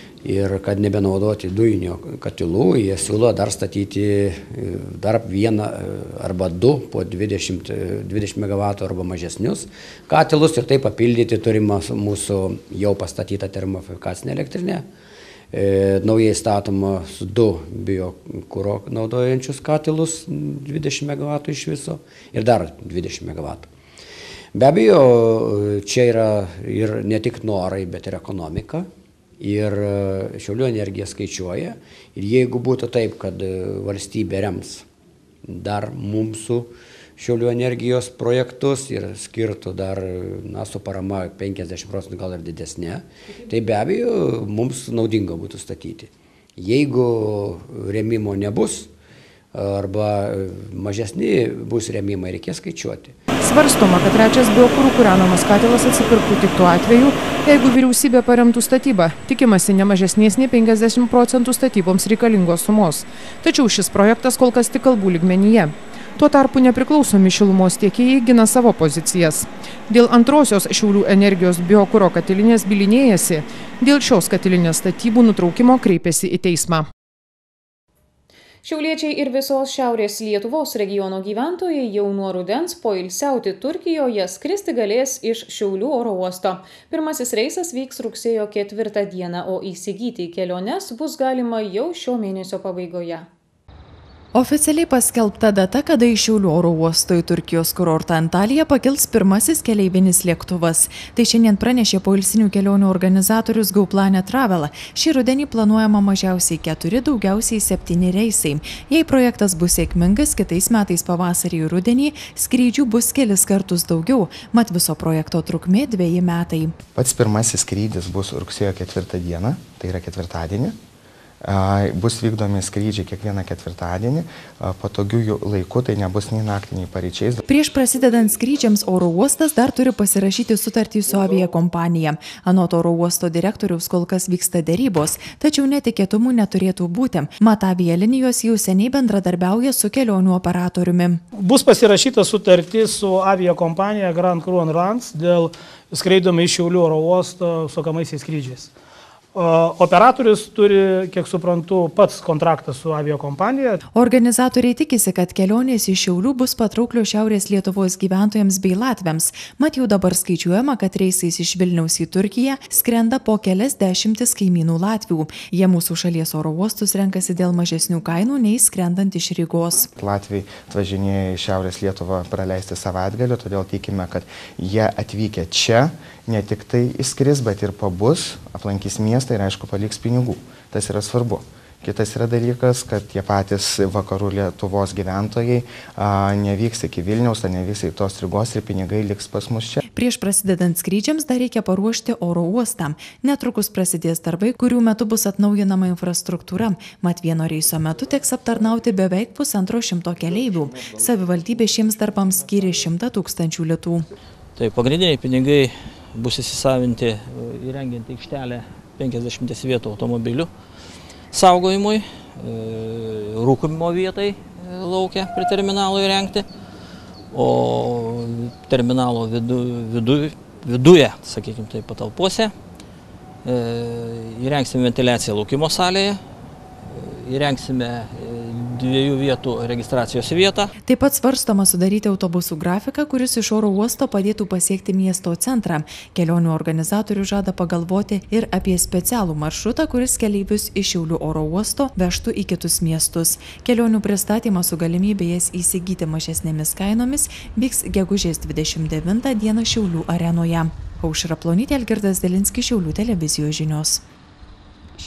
ir kad nebenaudoti dujinio katilų, jie siūlo dar statyti dar vieną arba du po 20, 20 MW arba mažesnius katilus ir taip papildyti turimą mūsų jau pastatytą termofikacinę elektrinę. E, naujai statomos du biokūro naudojančius katilus 20 MW iš viso ir dar 20 MW. Be abejo, čia yra ir ne tik norai, bet ir ekonomika ir Šiaulių energija skaičiuoja. Ir jeigu būtų taip, kad valstybė rems dar mūsų Šiaulių energijos projektus ir skirtų dar, na, su parama 50 procentų gal ir didesnė, tai be abejo mums naudinga būtų statyti. Jeigu remimo nebus, arba mažesni bus remimai, reikės skaičiuoti. Svarstoma, kad trečias biokūrų kūrenamas katilas atsipirktų tik tuo atveju, jeigu vyriausybė paremtų statybą. Tikimasi ne mažesnės nei 50 procentų statyboms reikalingos sumos. Tačiau šis projektas kol kas tik kalbų ligmenyje. Tuo tarpu nepriklausomi šilumos tiekėjai gina savo pozicijas. Dėl antrosios Šiaulių energijos biokūro katilinės bilinėjasi, dėl šios katilinės statybų nutraukimo kreipėsi į teismą. Šiauliečiai ir visos Šiaurės Lietuvos regiono gyventojai jau nuo rudens poilsiauti Turkijoje skristi galės iš Šiaulių oro uosto. Pirmasis reisas vyks rugsėjo ketvirtą dieną, o įsigyti keliones bus galima jau šio mėnesio pabaigoje. Oficialiai paskelbta data, kada iš Šiaulių oro uosto į Turkijos kurortą Antaliją pakils pirmasis keleivinis lėktuvas. Tai šiandien pranešė poilsinių kelionių organizatorius Gauplanė Travel. Šį rudenį planuojama mažiausiai keturi, daugiausiai septyni reisai. Jei projektas bus sėkmingas, kitais metais pavasarį ir rudenį skrydžių bus kelis kartus daugiau, mat viso projekto trukmė dviejai metai. Pats pirmasis skrydis bus rugsėjo ketvirtą dieną, tai yra ketvirtadienį bus vykdomi skrydžiai kiekvieną ketvirtadienį, patogių laikų, tai nebus nei naktį, nei pareičiais. Prieš prasidedant skrydžiams oro uostas dar turi pasirašyti sutartį su aviakompanija. Anot oro uosto direktoriaus kol kas vyksta dėrybos, tačiau netikėtumų neturėtų būti. Mat avialinijos jau seniai bendradarbiauja su kelionių operatoriumi. Bus pasirašyta sutartis su aviakompanija Grand Cruan Runs dėl skraidomi iš Šiaulių oro uosto sukamaisiais skrydžiais. Operatorius turi, kiek suprantu, pats kontraktą su aviokompanija. Organizatoriai tikisi, kad kelionės iš Šiaulių bus patrauklios Šiaurės Lietuvos gyventojams bei Latviams. Mat jau dabar skaičiuojama, kad reisais iš Vilniaus į Turkiją skrenda po kelias dešimtis kaimynų Latvių. Jie mūsų šalies oro uostus renkasi dėl mažesnių kainų nei skrendant iš Rygos. Latviai atvažinėja į Šiaurės Lietuvą praleisti savaitgalį, todėl tikime, kad jie atvykę čia ne tik tai įskris, bet ir pabus, aplankys miestą ir aišku paliks pinigų. Tas yra svarbu. Kitas yra dalykas, kad tie patys vakarų Lietuvos gyventojai a, nevyks iki Vilniaus, ar nevyks į tos Rygos ir pinigai liks pas mus čia. Prieš prasidedant skrydžiams dar reikia paruošti oro uostą. Netrukus prasidės darbai, kurių metu bus atnaujinama infrastruktūra. Mat vieno reiso metu teks aptarnauti beveik pusantro šimto keleivių. Savivaldybė šiems darbams skyrė šimtą tūkstančių litų. Tai pagrindiniai pinigai bus įsisavinti e, įrengiant aikštelę 50 vietų automobilių saugojimui, e, rūkumimo vietai e, laukia prie terminalo įrengti, o terminalo vidu, vidu, viduje, sakykime, tai patalpose įrengsime ventiliaciją laukimo salėje, įrengsime dviejų vietų registracijos vietą. Taip pat svarstoma sudaryti autobusų grafiką, kuris iš oro uosto padėtų pasiekti miesto centrą. Kelionių organizatorių žada pagalvoti ir apie specialų maršrutą, kuris keleivius iš Šiaulių oro uosto vežtų į kitus miestus. Kelionių pristatymas su galimybė jas įsigyti mažesnėmis kainomis vyks gegužės 29 dieną Šiaulių arenoje. Aušra Plonytė, Algirdas Delinskis, Šiaulių televizijos žinios.